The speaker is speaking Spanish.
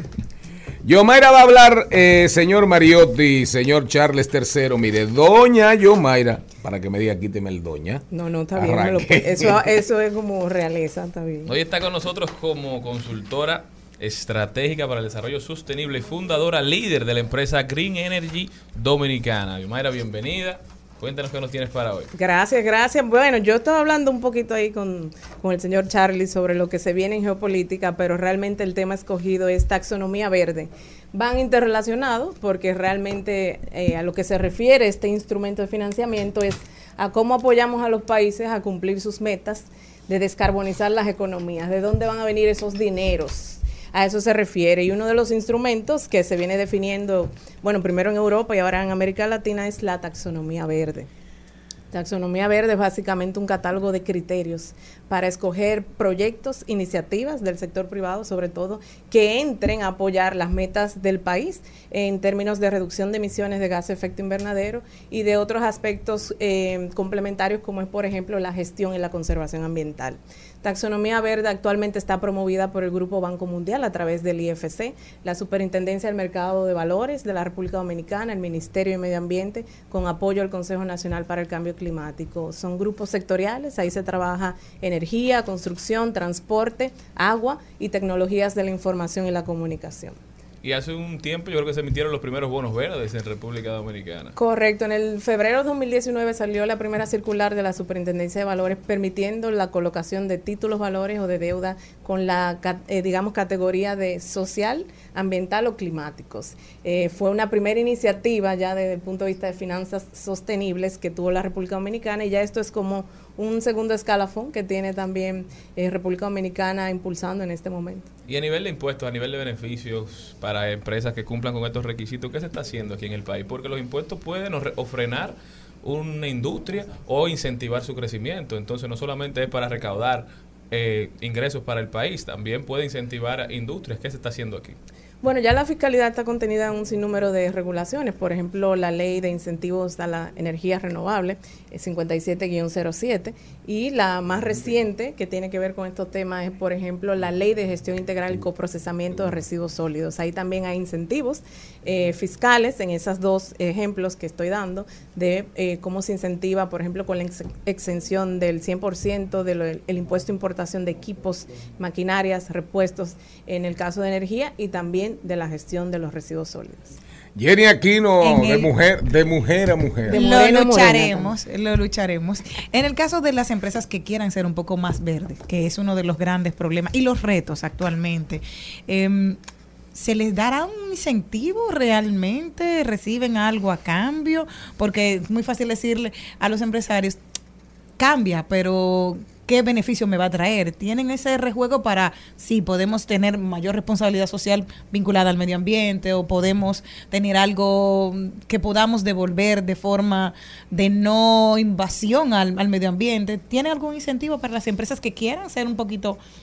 Yomaira va a hablar, eh, señor Mariotti, señor Charles III. Mire, doña Yomaira, para que me diga, quíteme el doña. No, no, está bien. me lo- Arranque. eso, eso es como realeza, está bien. Hoy está con nosotros como consultora estratégica para el desarrollo sostenible y fundadora líder de la empresa Green Energy Dominicana. Mayra, bienvenida. Cuéntanos qué nos tienes para hoy. Gracias, gracias. Bueno, yo estaba hablando un poquito ahí con, con el señor Charlie sobre lo que se viene en geopolítica, pero realmente el tema escogido es taxonomía verde. Van interrelacionados porque realmente eh, a lo que se refiere este instrumento de financiamiento es a cómo apoyamos a los países a cumplir sus metas de descarbonizar las economías, de dónde van a venir esos dineros. A eso se refiere. Y uno de los instrumentos que se viene definiendo, bueno, primero en Europa y ahora en América Latina es la taxonomía verde. Taxonomía verde es básicamente un catálogo de criterios para escoger proyectos, iniciativas del sector privado, sobre todo, que entren a apoyar las metas del país en términos de reducción de emisiones de gas de efecto invernadero y de otros aspectos eh, complementarios como es, por ejemplo, la gestión y la conservación ambiental. Taxonomía Verde actualmente está promovida por el Grupo Banco Mundial a través del IFC, la Superintendencia del Mercado de Valores de la República Dominicana, el Ministerio de Medio Ambiente, con apoyo al Consejo Nacional para el Cambio Climático. Son grupos sectoriales, ahí se trabaja energía, construcción, transporte, agua y tecnologías de la información y la comunicación. Y hace un tiempo yo creo que se emitieron los primeros bonos verdes en República Dominicana. Correcto, en el febrero de 2019 salió la primera circular de la Superintendencia de Valores permitiendo la colocación de títulos valores o de deuda con la, eh, digamos, categoría de social, ambiental o climáticos. Eh, fue una primera iniciativa ya desde el punto de vista de finanzas sostenibles que tuvo la República Dominicana y ya esto es como un segundo escalafón que tiene también eh, República Dominicana impulsando en este momento. Y a nivel de impuestos, a nivel de beneficios para empresas que cumplan con estos requisitos, ¿qué se está haciendo aquí en el país? Porque los impuestos pueden o, frenar una industria o incentivar su crecimiento. Entonces no solamente es para recaudar eh, ingresos para el país, también puede incentivar industrias. ¿Qué se está haciendo aquí? Bueno, ya la fiscalidad está contenida en un sinnúmero de regulaciones, por ejemplo, la ley de incentivos a la energía renovable, 57-07, eh, y la más reciente que tiene que ver con estos temas es, por ejemplo, la ley de gestión integral y coprocesamiento de residuos sólidos. Ahí también hay incentivos eh, fiscales en esos dos ejemplos que estoy dando de eh, cómo se incentiva, por ejemplo, con la exención del 100% del el impuesto de importación de equipos, maquinarias, repuestos en el caso de energía y también de la gestión de los residuos sólidos. Jenny Aquino, de mujer, de mujer a mujer. lo lucharemos, lo lucharemos. En el caso de las empresas que quieran ser un poco más verdes, que es uno de los grandes problemas y los retos actualmente, em, ¿se les dará un incentivo realmente? ¿Reciben algo a cambio? Porque es muy fácil decirle a los empresarios, cambia, pero qué beneficio me va a traer. Tienen ese rejuego para, sí, podemos tener mayor responsabilidad social vinculada al medio ambiente o podemos tener algo que podamos devolver de forma de no invasión al, medio ambiente. ¿Tiene algún incentivo para las empresas que quieran ser un poquito...